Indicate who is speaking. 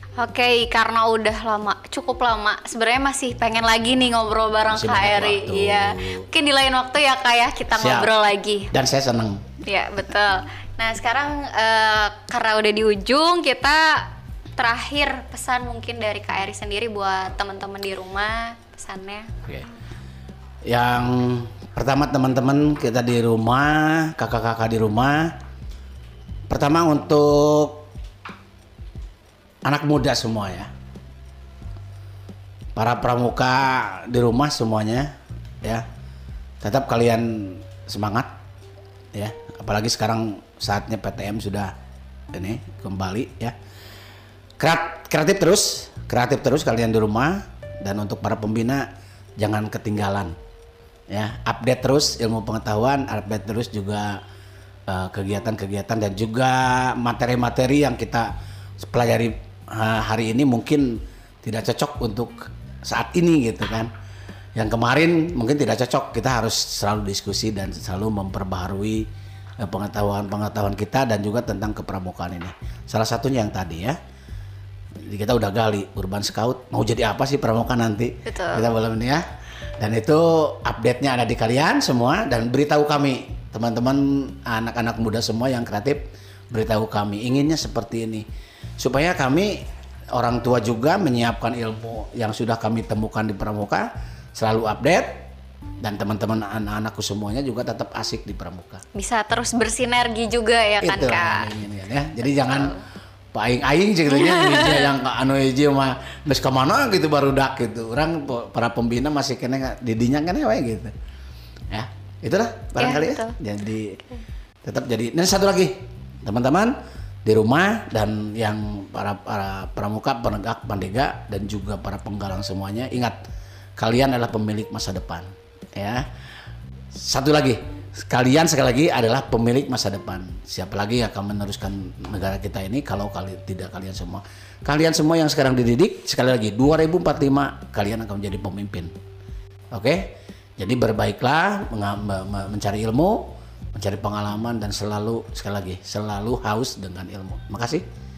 Speaker 1: Oke, karena udah lama, cukup lama. Sebenarnya masih pengen lagi nih ngobrol bareng
Speaker 2: Masih
Speaker 1: Kak Eri. Iya. Mungkin di lain waktu ya Kak ya kita
Speaker 2: Siap.
Speaker 1: ngobrol lagi.
Speaker 2: Dan saya senang
Speaker 1: Ya betul. Nah sekarang eh, karena udah di ujung kita terakhir pesan mungkin dari Kak Eri sendiri buat teman-teman di rumah pesannya.
Speaker 2: Oke. Yang pertama teman-teman kita di rumah, kakak-kakak di rumah. Pertama untuk anak muda semua ya. Para pramuka di rumah semuanya ya. Tetap kalian semangat ya. Apalagi sekarang saatnya PTM sudah ini kembali ya. Kreat- Kreatif terus, kreatif terus kalian di rumah dan untuk para pembina jangan ketinggalan ya update terus ilmu pengetahuan update terus juga eh, kegiatan-kegiatan dan juga materi-materi yang kita pelajari hari ini mungkin tidak cocok untuk saat ini gitu kan. Yang kemarin mungkin tidak cocok kita harus selalu diskusi dan selalu memperbaharui eh, pengetahuan-pengetahuan kita dan juga tentang kepramukaan ini. Salah satunya yang tadi ya. Jadi kita udah gali urban scout mau jadi apa sih pramuka nanti?
Speaker 1: Betul.
Speaker 2: kita belum ini ya. Dan itu update-nya ada di kalian semua dan beritahu kami teman-teman anak-anak muda semua yang kreatif beritahu kami. Inginnya seperti ini supaya kami orang tua juga menyiapkan ilmu yang sudah kami temukan di pramuka selalu update dan teman-teman anak-anakku semuanya juga tetap asik di pramuka
Speaker 1: Bisa terus bersinergi juga ya kan
Speaker 2: itu
Speaker 1: Kak.
Speaker 2: ya. Jadi jangan paing aing ceritanya yang anu hiji mah geus ka mana gitu baru dak gitu. Orang para pembina masih kena didinya kan we gitu. Ya, itulah barangkali ya.
Speaker 1: betul.
Speaker 2: Jadi tetap jadi. Dan satu lagi, teman-teman di rumah dan yang para para pramuka, penegak, pandega dan juga para penggalang semuanya ingat kalian adalah pemilik masa depan ya. Satu lagi, kalian sekali lagi adalah pemilik masa depan. Siapa lagi yang akan meneruskan negara kita ini kalau kali tidak kalian semua. Kalian semua yang sekarang dididik, sekali lagi 2045 kalian akan menjadi pemimpin. Oke? Jadi berbaiklah mencari ilmu, mencari pengalaman dan selalu sekali lagi selalu haus dengan ilmu. Makasih.